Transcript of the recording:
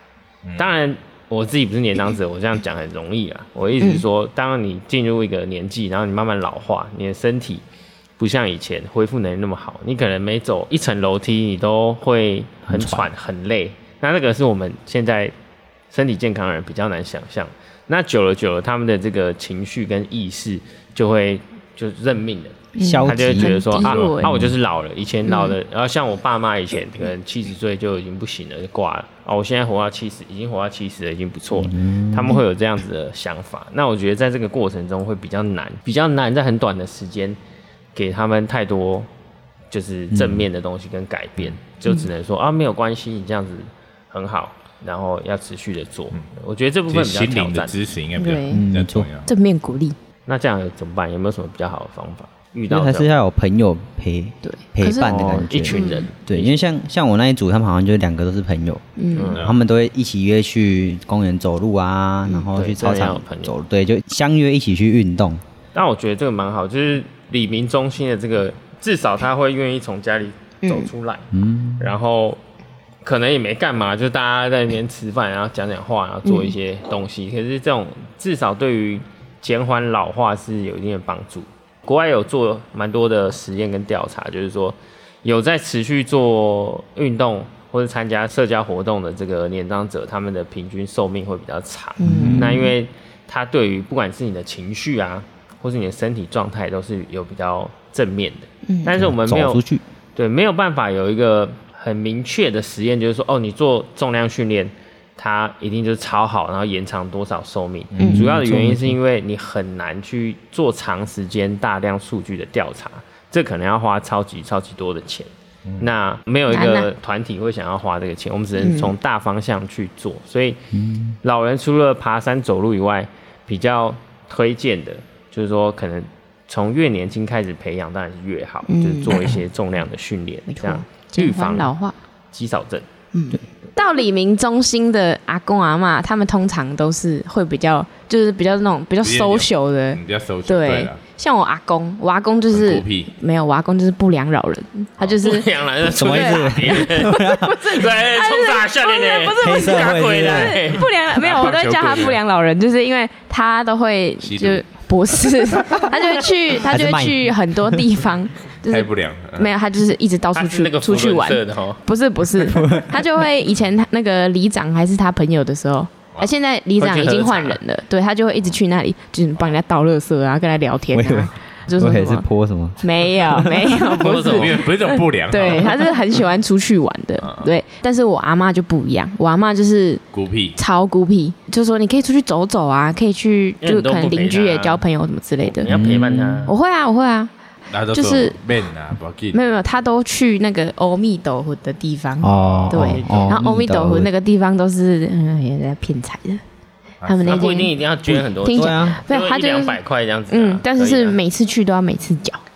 当然，我自己不是年长者，我这样讲很容易啊。我意思是说，当你进入一个年纪，然后你慢慢老化，你的身体不像以前恢复能力那么好，你可能每走一层楼梯，你都会很喘、很累。那那个是我们现在身体健康的人比较难想象。那久了久了，他们的这个情绪跟意识就会就认命了。消他就会觉极得说很低啊落欸啊，我就是老了，以前老了，然后像我爸妈以前可能七十岁就已经不行了，就挂了啊，我现在活到七十，已经活到七十了，已经不错了。他们会有这样子的想法，那我觉得在这个过程中会比较难，比较难在很短的时间给他们太多就是正面的东西跟改变，就只能说啊，没有关系，你这样子很好，然后要持续的做。我觉得这部分其实比较心挑灵的战。支持应该比较嗯比对较重要。正面鼓励，那这样怎么办？有没有什么比较好的方法？遇因到为还这是样要有朋友陪对陪伴的哦感觉。一群人。对，因为像像我那一组，他们好像就两个都是朋友，嗯，他们都会一起约去公园走路啊，然后嗯对去操真的要场有朋友走，对，就相约一起去运动。但我觉得这个蛮好，就是李明中心的这个，至少他会愿意从家里走出来，嗯，然后可能也没干嘛，就大家在那边吃饭，然后讲讲话，然后做一些东西。可是这种至少对于减缓老化是有一定的帮助。国外有做蛮多的实验跟调查，就是说有在持续做运动或者参加社交活动的这个年长者，他们的平均寿命会比较长。嗯那因为它对于不管是你的情绪啊，或是你的身体状态，都是有比较正面的。嗯但是我们没走有出去，对，没有办法有一个很明确的实验，就是说，哦，你做重量训练，它一定就是超好，然后延长多少寿命。嗯主要的原因是因为你很难去做长时间大量数据的调查，这可能要花超级超级多的钱。那没有一难个啊嗯团体会想要花这个钱，我们只能从大方向去做。所以，老人除了爬山走路以外，比较推荐的就是说，可能从越年轻开始培养，当然是越好，嗯就是做一些重量的训练没，错这样预减缓防老化。肌少症。但到李明中心的阿公阿嬷，他们通常都是会比较，就是比较那种比较比较有 social 的，你比较啊熟悉对了，。像我阿公，我阿公就嗯很是孤僻，没有，我阿公就是不良扰人，他就是啊不良了，什么意思？对，哎冲啥笑脸呢？不是黑社打会鬼啦是？不良没有，我都会叫他不良老人，就是因为他都会吸毒就不是，他就会去，他还就是卖会淫去很多地方，就太是不良。嗯没有，他就是一直到他处是那去个出去玩福。伦社的哦，不是不是，他就会以前他那个里长还是他朋友的时候，啊，现在里长已经换人了，对他就会一直去那里，就是帮人家倒垃圾啊，跟他聊天我以为啊，就我说以为什是么泼什么？没有没有不泼什是么。没有，不是这种不良， 对，哦他是很喜欢出去玩的，对。但是我阿妈就不一样，我阿妈就是孤僻，超孤僻，就说你可以出去走走啊，可以去，因为就你都可不哦能邻居也交朋友什么之类的你。要陪伴他。我会啊，我会啊，大家都就说是 man 啊，不要紧没有没有，他都去那个欧密斗湖的地方，哦，对哦然后欧密斗湖那个地方都是嗯也在骗财的，他啊们那他不一定间一定要捐很多，听对啊，对，他一就两是百块这样子啊。嗯，但是可以是啊每次去都要每次缴，